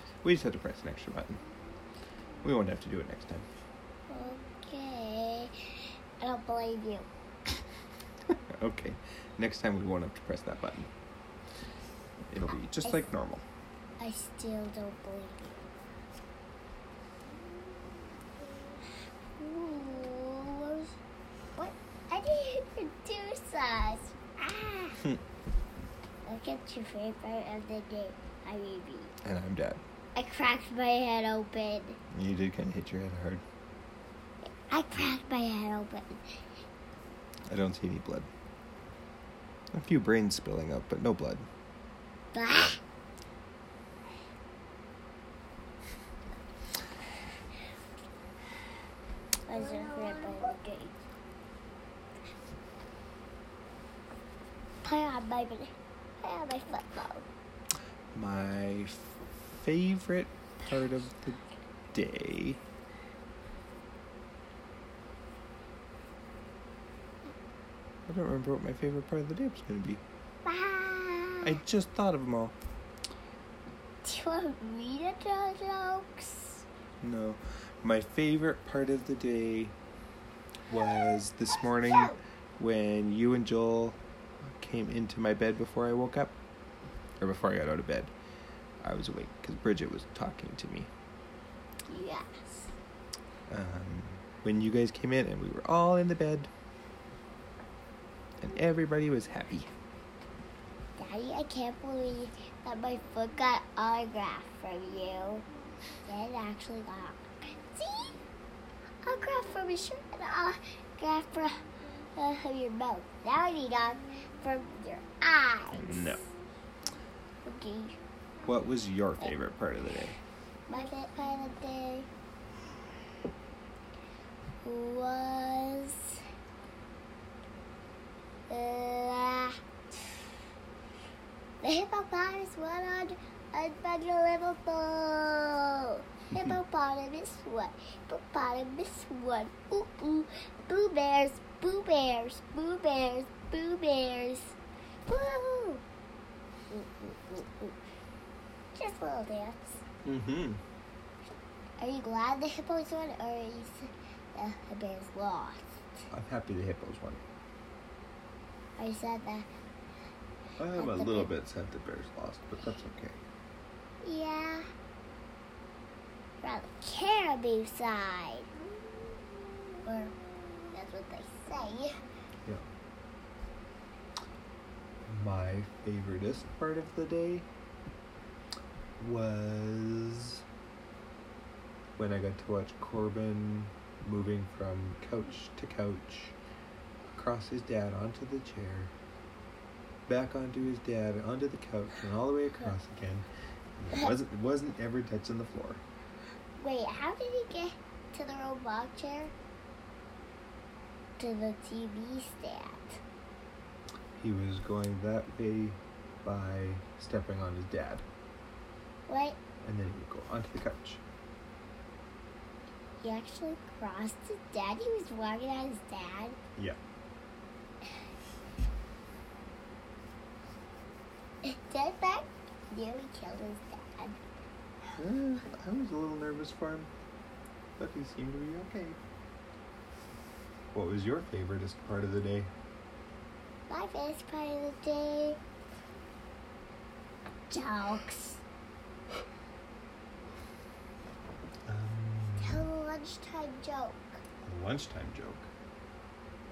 We just had to press an extra button. We won't have to do it next time. Okay. I don't believe you. Okay. Next time we won't have to press that button. It'll be just like normal. I still don't believe you. Ooh, what? I didn't introduce us. Ah. Hmm. Look at your favorite of the day, I baby. And I'm dad. I cracked my head open. You did kind of hit your head hard. I cracked my head open. I don't see any blood. A few brains spilling out, but no blood. Bah. Was your favorite day? Play on my play on my football. My favorite part of the day. I don't remember what my favorite part of the day was going to be. Bah. I just thought of them all. Do you want me to tell jokes? No. My favorite part of the day was this morning when you and Joel came into my bed before I woke up, or before I got out of bed. I was awake because Bridget was talking to me. Yes. Um, when you guys came in and we were all in the bed, and everybody was happy. Daddy, I can't believe that my foot got autographed from you. Yeah, it actually got. See? Autograph from your shirt and autograph from uh, your mouth. Now I need on from your eyes. No. Okay. What was your favorite part of the day? My favorite part of the day was. Uh, the hippopotamus went on a bunch of Liverpool. Hippopotamus what? Hippopotamus what? Ooh ooh. Boo bears, boo bears, boo bears, boo bears. Woo! Ooh, ooh, ooh, ooh. Just a little dance. Mm-hmm. Are you glad the hippos won or are you s- the bears lost? I'm happy the hippos won. I said that. I'm a little bit sad the Bears lost, but that's okay. Yeah. We're on the caribou side. Or that's what they say. Yeah. My favoriteest part of the day was when I got to watch Corbin moving from couch to couch, across his dad onto the chair, back onto his dad, onto the couch, and all the way across again. And it wasn't it wasn't ever touching the floor. Wait, how did he get to the robot chair? To the TV stand. He was going that way by stepping on his dad, Wait, and then he would go onto the couch. he actually crossed his dad? He was walking on his dad? Yeah. Did that nearly killed his dad? Uh, I was a little nervous for him, but he seemed to be okay. What was your favoriteest part of the day? My favorite part of the day. Jokes. Um, Tell a lunchtime joke. a lunchtime joke.